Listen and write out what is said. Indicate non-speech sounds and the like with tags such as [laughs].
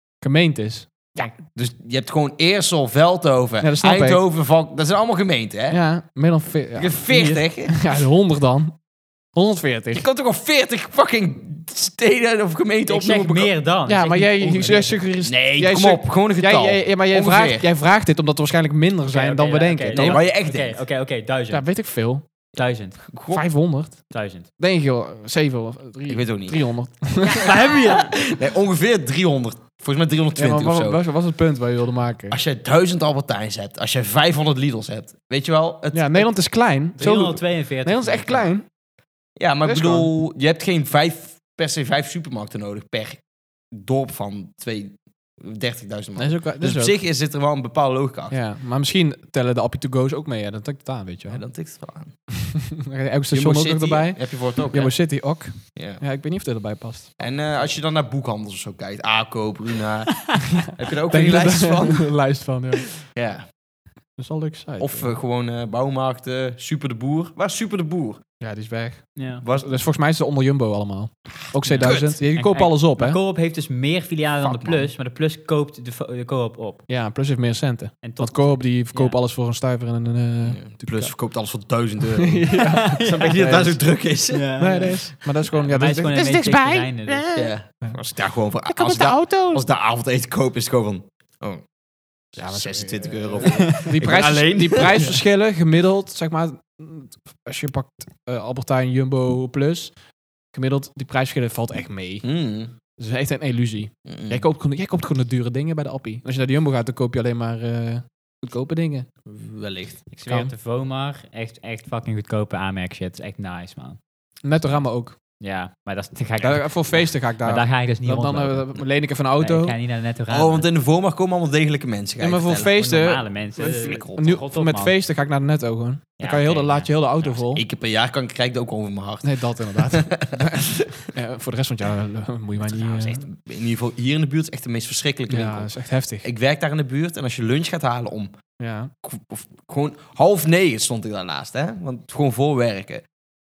Gemeentes. Dus je hebt gewoon Eersel, Veldhoven, Ja, dat snap ik. Eindhoven, Valk... Dat zijn allemaal gemeenten, hè? Ja, meer dan 40. Je hebt 40. [laughs] Ja, de 100 dan. Je 140. kan toch al 40 fucking steden of gemeenten Ik zeg opnoemen? meer dan. Ja, Ik maar zeg jij, niet jij, ongeveer. jij suggereert... Nee, jij kom sug- op. Gewoon een Jij, getal. jij- ja, maar jij Ongeveer. vraagt, jij vraagt dit omdat er waarschijnlijk minder zijn Oké, dan oké, we ja, denken. oké, Dan- Nee, waar je echt Oké, denkt. Oké, oké, ja, duizend. weet ik veel. Duizend. God, 500. Duizend. Denk je, joh, 7 of Ik 3, weet het ook niet. 300. Waar hebben je Nee, ongeveer 300. Volgens mij Ja, maar 320 wat, of zo. wat- wat was het punt waar je wilde maken? Als je 1000 Albertijns hebt, als je 500 Lidl's hebt. Weet je wel? Het, Ja, Nederland is klein. Zo, 342. Nederland is echt klein. ja, maar ik dat is bedoel, je hebt geen vijf, per se vijf supermarkten nodig per dorp van twee- 30.000 man. ook, dat Dus op zich is, zit er wel een bepaalde logica achter. Ja, maar misschien tellen de appie to go's ook mee. Ja, dat tikt het aan, weet je Ja, wel. dan tikt het wel aan. Dan ga je elk Jumbo station ook nog City erbij. Heb je voor het ook, hè? Jumbo City ook. Ja. Ja, ik weet niet of dit erbij past. En eh, als je dan naar boekhandels of zo kijkt, Ako, [laughs] Bruna, heb je daar ook Denk een dat- lijst [laughs] van? Een lijst van, ja. Ja. Dat zal leuk zijn. Of eh, gewoon eh, bouwmarkten, Super de Boer. Waar is Super de Boer? Ja, die is weg. Ja. Was, Dus volgens mij is het onder Jumbo allemaal. Ook 2000. Je Kijk, koopt kijk, alles op, hè? Co-op heeft dus meer filialen dan de Fuck, Plus, maar de Plus koopt de, fo- de co-op op. Ja, plus heeft meer centen. En tot... Want [laughs] Coop die verkoopt Ja. alles voor een stuiver en een... [laughs] eh, Ja, plus verkoopt alles voor duizend [laughs] euro. dus- Snap je ja. niet dat Nee, daar zo dat druk is? [laughs] Nee, dat is... Maar dat is gewoon... Ja, dat is gewoon dat een is beetje dichtbij. kleine, dus. Ja. Ja. Als ik daar gewoon voor Ik kan als met ik de daar, auto. als ik daar avondeten koop, is het gewoon van oh, Ja, maar 26 sorry, euro. Die, prijs, alleen. [laughs] die prijsverschillen gemiddeld, zeg maar, mm, als je pakt eh Albertijn, Jumbo Plus, gemiddeld, die prijsverschillen valt echt mee. [laughs] Mm. Dat is echt een illusie. Hmm. Mm. Jij, koopt gewoon, jij koopt gewoon de dure dingen bij de appie. En als je naar de Jumbo gaat, dan koop je alleen maar eh, goedkope dingen. Wellicht. Ik zweer Kan. op de Vomar, echt, echt fucking goedkope aanmerk shit. Is echt nice, man. Netorama ook. Ja, maar dat is- dan ga ik... Daar- voor feesten ga ik daar. maar daar ga ik dus niet dan dan, rondlopen. eh, dan leen ik even een Nee, auto. ik ga niet naar de netto gaan. Oh, want in de voormacht komen allemaal degelijke mensen. ga Ja, je maar voor vertellen. feesten. normale mensen. Een flikker op. Nu, God op, met man. feesten ga ik naar de netto gewoon. Dan Ja, kan je heel oké, de, laat je ja. dus heel de auto Ja, vol. Eén keer per jaar kan, krijg ik het ook over mijn hart. [laughs] Nee, dat [laughs] inderdaad. Ja, voor de rest van het jaar eh, moet je mij Nou, niet... is eh, echt, in ieder geval hier in de buurt is echt de meest verschrikkelijke ja, winkel. dat is echt heftig. Ik werk daar in de buurt en als je lunch gaat halen om Ja. of, of gewoon half negen stond ik daarnaast, hè? Want gewoon voor werken.